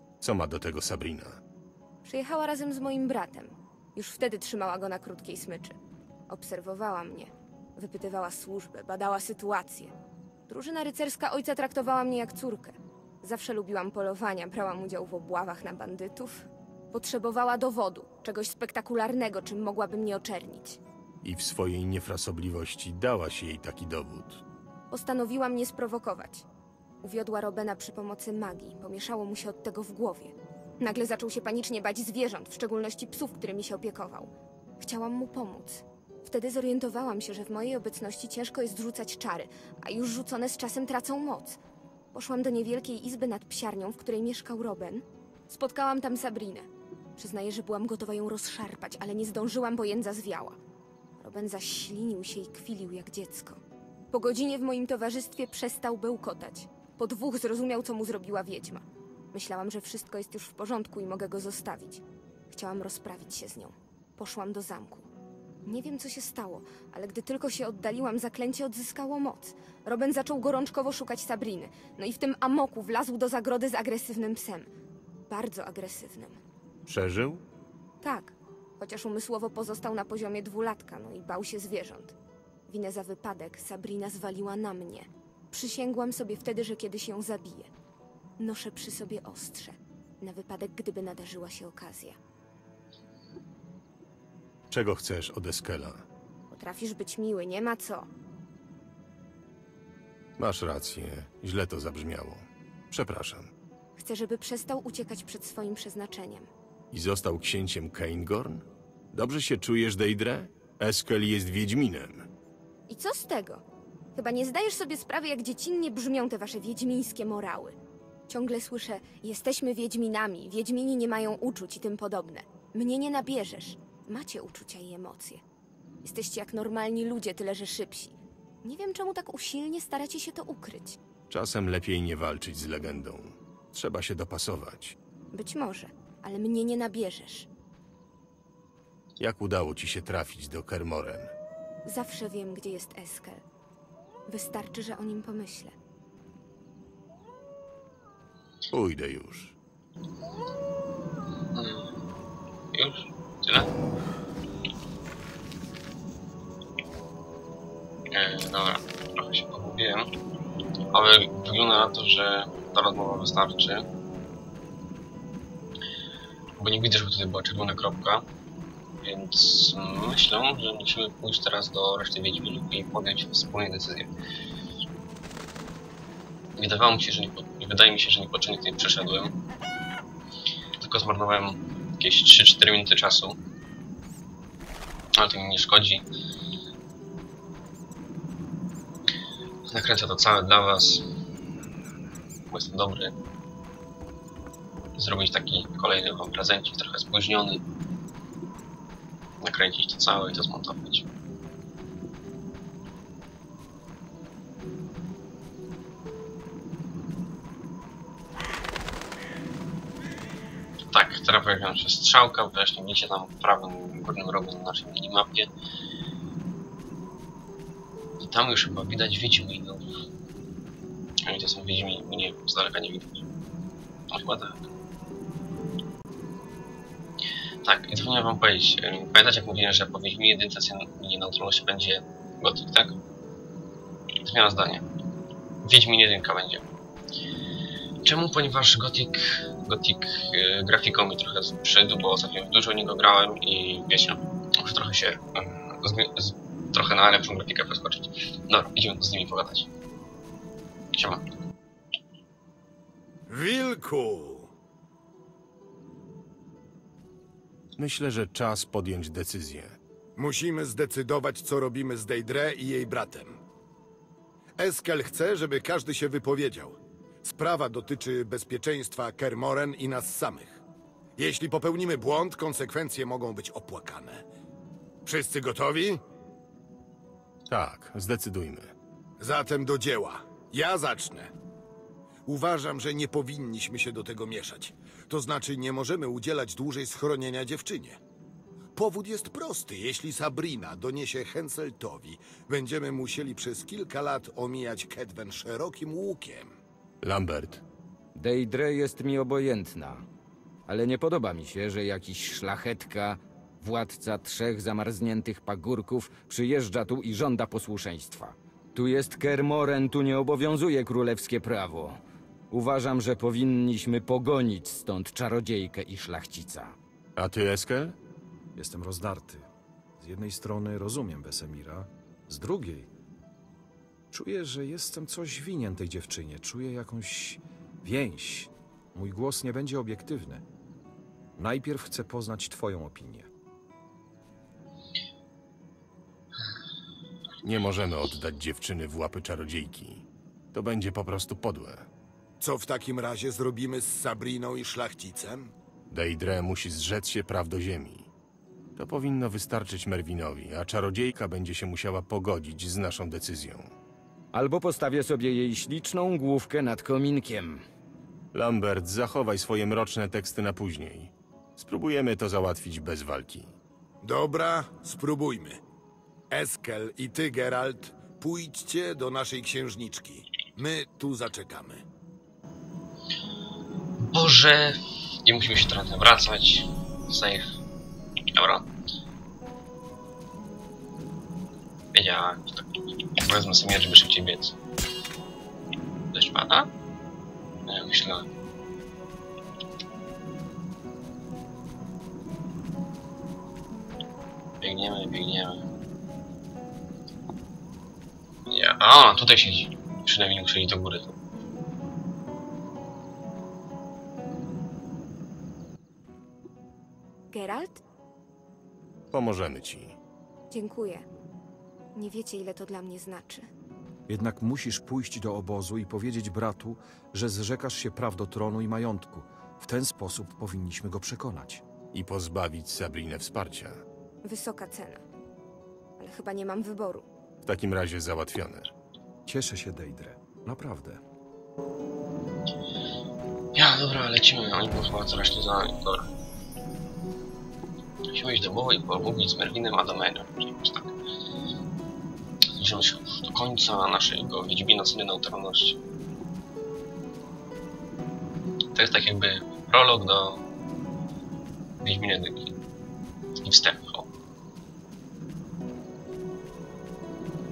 Co ma do tego Sabrina? Przyjechała razem z moim bratem. Już wtedy trzymała go na krótkiej smyczy. Obserwowała mnie. Wypytywała służbę, badała sytuację. Drużyna rycerska ojca traktowała mnie jak córkę. Zawsze lubiłam polowania, brałam udział w obławach na bandytów. Potrzebowała dowodu, czegoś spektakularnego, czym mogłaby mnie oczernić. I w swojej niefrasobliwości dałaś jej taki dowód. Postanowiła mnie sprowokować. Uwiodła Robena przy pomocy magii. Pomieszało mu się od tego w głowie. Nagle zaczął się panicznie bać zwierząt, w szczególności psów, którymi się opiekował. Chciałam mu pomóc. Wtedy zorientowałam się, że w mojej obecności ciężko jest rzucać czary, a już rzucone z czasem tracą moc. Poszłam do niewielkiej izby nad psiarnią, w której mieszkał Roben. Spotkałam tam Sabrinę. Przyznaję, że byłam gotowa ją rozszarpać, ale nie zdążyłam, bo jędza zwiała. Roben zaś ślinił się i kwilił jak dziecko. Po godzinie w moim towarzystwie przestał bełkotać. Po dwóch zrozumiał, co mu zrobiła wiedźma. Myślałam, że wszystko jest już w porządku i mogę go zostawić. Chciałam rozprawić się z nią. Poszłam do zamku. Nie wiem, co się stało, ale gdy tylko się oddaliłam, zaklęcie odzyskało moc. Roben zaczął gorączkowo szukać Sabriny. No i w tym amoku wlazł do zagrody z agresywnym psem. Bardzo agresywnym. Przeżył? Tak, chociaż umysłowo pozostał na poziomie dwulatka, no i bał się zwierząt. Winę za wypadek Sabrina zwaliła na mnie. Przysięgłam sobie wtedy, że kiedyś ją zabiję. Noszę przy sobie ostrze, na wypadek, gdyby nadarzyła się okazja. Czego chcesz od Eskela? Potrafisz być miły, nie ma co. Masz rację, źle to zabrzmiało. Przepraszam. Chcę, żeby przestał uciekać przed swoim przeznaczeniem. I został księciem Caingorn? Dobrze się czujesz, Deidre? Eskel jest Wiedźminem. I co z tego? Chyba nie zdajesz sobie sprawy, jak dziecinnie brzmią te wasze wiedźmińskie morały. Ciągle słyszę, jesteśmy wiedźminami, wiedźmini nie mają uczuć i tym podobne. Mnie nie nabierzesz. Macie uczucia i emocje. Jesteście jak normalni ludzie, tyle że szybsi. Nie wiem, czemu tak usilnie staracie się to ukryć. Czasem lepiej nie walczyć z legendą. Trzeba się dopasować. Być może, ale mnie nie nabierzesz. Jak udało ci się trafić do Kermoren? Zawsze wiem, gdzie jest Eskel. Wystarczy, że o nim pomyślę. Pójdę już. Już? Tyle? E, dobra, trochę się pogubiłem. Ale wygląda na to, że ta rozmowa wystarczy. Bo nie widzę, żeby tutaj była czerwona kropka. Więc myślę, że musimy pójść teraz do reszty Wiedźminów i podjąć wspólnie decyzję. Wydawało mi się, że nie, wydaje mi się, że niepotrzebnie tutaj przeszedłem. Tylko zmarnowałem jakieś 3-4 minuty czasu. Ale to mi nie szkodzi. Nakręcę to całe dla was. Bo jestem dobry. Zrobić taki kolejny wam prezencik, trochę spóźniony. Nakręcić to całe i to zmontować. Tak, teraz pojawiła się strzałka, wyjaśnijcie tam w prawym górnym rogu na naszej minimapie. I tam już chyba widać Wiedźminów. Oni to są Wiedźmini, mnie z daleka nie widać. No chyba tak. Tak, i zapomniałem wam powiedzieć. em, Pamiętacie jak mówiłem, że po Wiedźminie jedynce nie neutralności będzie Gothic, tak? Zmiana zdania. Wiedźmin jedynka będzie. Czemu? Ponieważ Gothic, Gothic e, grafiką mi trochę przyszedł, bo ostatnio dużo niego grałem i wiecie, muszę trochę się, e, zmi- z, trochę na lepszą grafikę przeskoczyć. Dobra, idziemy z nimi pogadać. Siema. Wilku! Myślę, że czas podjąć decyzję. Musimy zdecydować, co robimy z Deidre i jej bratem. Eskel chce, żeby każdy się wypowiedział. Sprawa dotyczy bezpieczeństwa Kermoren i nas samych. Jeśli popełnimy błąd, konsekwencje mogą być opłakane. Wszyscy gotowi? Tak, zdecydujmy. Zatem do dzieła. Ja zacznę. Uważam, że nie powinniśmy się do tego mieszać. To znaczy, nie możemy udzielać dłużej schronienia dziewczynie. Powód jest prosty. Jeśli Sabrina doniesie Henseltowi, będziemy musieli przez kilka lat omijać Kedwen szerokim łukiem. Lambert, Deidre jest mi obojętna, ale nie podoba mi się, że jakiś szlachetka, władca trzech zamarzniętych pagórków, przyjeżdża tu i żąda posłuszeństwa. Tu jest Kermoren, tu nie obowiązuje królewskie prawo. Uważam, że powinniśmy pogonić stąd czarodziejkę i szlachcica. a ty, Eskel? Jestem rozdarty. Z jednej strony rozumiem Besemira, z drugiej czuję, że jestem coś winien tej dziewczynie. Czuję jakąś więź. Mój głos nie będzie obiektywny. Najpierw chcę poznać twoją opinię. Nie możemy oddać dziewczyny w łapy czarodziejki. To będzie po prostu podłe. Co w takim razie zrobimy z Sabriną i szlachcicem? Deidre musi zrzec się praw do ziemi. To powinno wystarczyć Merwinowi, a czarodziejka będzie się musiała pogodzić z naszą decyzją. Albo postawię sobie jej śliczną główkę nad kominkiem. Lambert, zachowaj swoje mroczne teksty na później. Spróbujemy to załatwić bez walki. Dobra, spróbujmy. Eskel i ty, Geralt, pójdźcie do naszej księżniczki. My tu zaczekamy. Boże! I musimy się trochę wracać. Save. Dobra. Wiedziałem, tak. Wezmę sobie żeby szybciej biec. Deszcz pada? Nie, myślałem. Biegniemy, biegniemy. Ja, a, tutaj siedzi. Przynajmniej muszę iść do góry. Geralt? Pomożemy ci. Dziękuję. Nie wiecie, ile to dla mnie znaczy. Jednak musisz pójść do obozu i powiedzieć bratu, że zrzekasz się praw do tronu i majątku. W ten sposób powinniśmy go przekonać. I pozbawić Sabrinę wsparcia. Wysoka cena. Ale chyba nie mam wyboru. W takim razie załatwione. Cieszę się, Deidre. Naprawdę. Ja, dobra, lecimy. Oni było chyba coraz tu za. Dobra. Musimy iść do Boły i pomówić z Merwinem. Czyli jakoś tak. Zbliżamy się już do końca naszego Wiedźmina Ceny Neutralności. To jest tak jakby prolog do Wiedźmina Jedynki. I wstęp. O.